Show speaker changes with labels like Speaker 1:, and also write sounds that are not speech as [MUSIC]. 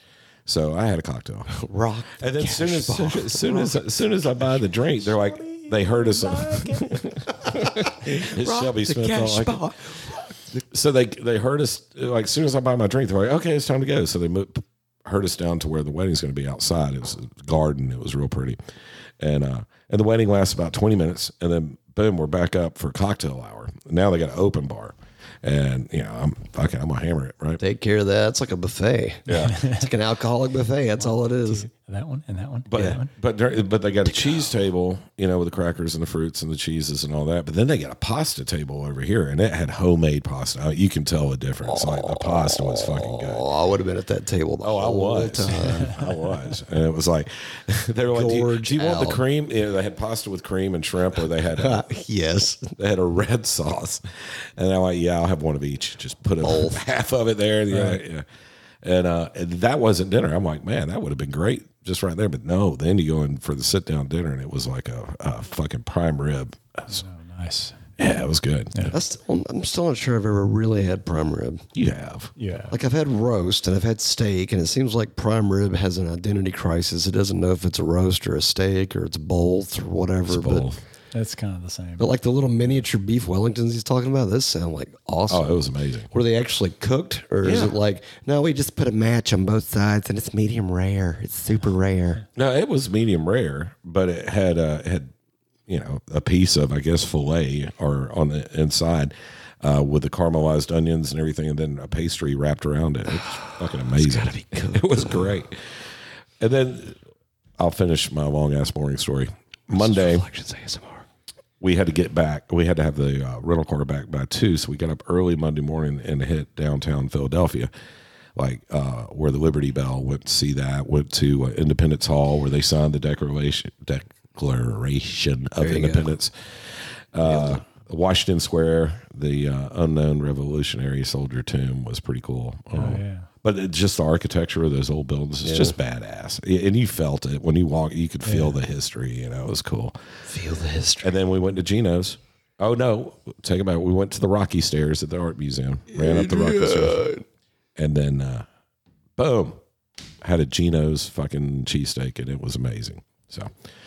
Speaker 1: so I had a cocktail.
Speaker 2: Rock.
Speaker 1: And then soon as soon, as soon as as soon as I buy the drink, they're like they heard us. [LAUGHS] It's Shelby Smith. I like it. So they they heard us like as soon as I buy my drink, they're like, okay, it's time to go. So they mo- heard us down to where the wedding's going to be outside. It was a garden. It was real pretty, and uh, and the wedding lasts about twenty minutes, and then boom, we're back up for cocktail hour. Now they got an open bar, and you know I'm fucking I'm gonna hammer it right.
Speaker 2: Take care of that. It's like a buffet.
Speaker 1: Yeah.
Speaker 2: [LAUGHS] It's like an alcoholic buffet. That's all it is.
Speaker 3: That one and that one.
Speaker 1: But
Speaker 3: that one.
Speaker 1: but there- but they got a cheese table, you know, with the crackers and the fruits and the cheeses and all that. But then they got a pasta table over here, and it had homemade pasta. Uh, You can tell a difference. Like the pasta was fucking good.
Speaker 2: Oh, I would have been at that table. The
Speaker 1: Oh, I
Speaker 2: whole
Speaker 1: was,
Speaker 2: Time. [LAUGHS]
Speaker 1: [LAUGHS] I was, and it was like [LAUGHS] they were like, "Do you,
Speaker 2: Gorge
Speaker 1: do you want
Speaker 2: out.
Speaker 1: the cream?" You know, they had pasta with cream and shrimp, or they had [LAUGHS] a,
Speaker 2: yes.
Speaker 1: they had a red sauce, and I'm like, "Yeah, I'll have one of each. Just put a, [LAUGHS] half of it there." And, the other- yeah. and uh, and that wasn't dinner. I'm like, "Man, that would have been great just right there." But no, then you go in for the sit down dinner, and it was like a, a fucking prime rib. I was-
Speaker 3: Oh, nice.
Speaker 1: yeah, it was good.
Speaker 2: I still, I'm still not sure I've ever really had prime rib.
Speaker 1: You have.
Speaker 3: Yeah.
Speaker 2: Like I've had roast and I've had steak, and it seems like prime rib has an identity crisis. It doesn't know if it's a roast or a steak or it's both or whatever. but-
Speaker 1: Both.
Speaker 3: That's kind of the same.
Speaker 2: But like the little miniature beef Wellingtons he's talking about, those sound like awesome.
Speaker 1: Oh, it was amazing.
Speaker 2: Were they actually cooked, or is
Speaker 1: Yeah.
Speaker 2: it like no? We just put a match on both sides, and it's medium rare. It's super [SIGHS] rare.
Speaker 1: No, it was medium rare, but it had uh, it had you know a piece of I guess fillet or on the inside uh, with the caramelized onions and everything, and then a pastry wrapped around it. It was fucking amazing. [LAUGHS] it was great. And then I'll finish my long ass boring story. Monday
Speaker 2: Reflections ASMR.
Speaker 1: we had to get back. We had to have the uh, rental car back by two. So we got up early Monday morning and hit downtown Philadelphia, like uh, where the Liberty Bell went to see that, went to uh, Independence Hall where they signed the Declaration, Declaration of
Speaker 2: you go.
Speaker 1: Independence, uh, Washington Square, the uh, unknown revolutionary soldier tomb was pretty cool.
Speaker 2: Oh,
Speaker 1: Um,
Speaker 3: yeah.
Speaker 1: But it, just the architecture of those old buildings is just badass. Y- And you felt it when you walk, you could feel the history, you know, it was cool.
Speaker 2: Feel the history.
Speaker 1: And then we went to Gino's. Oh no, take it back. We went to the Rocky Stairs at the art museum. Ran up the Rocky Stairs, and then uh, boom, had a Gino's fucking cheesesteak, and it was amazing. So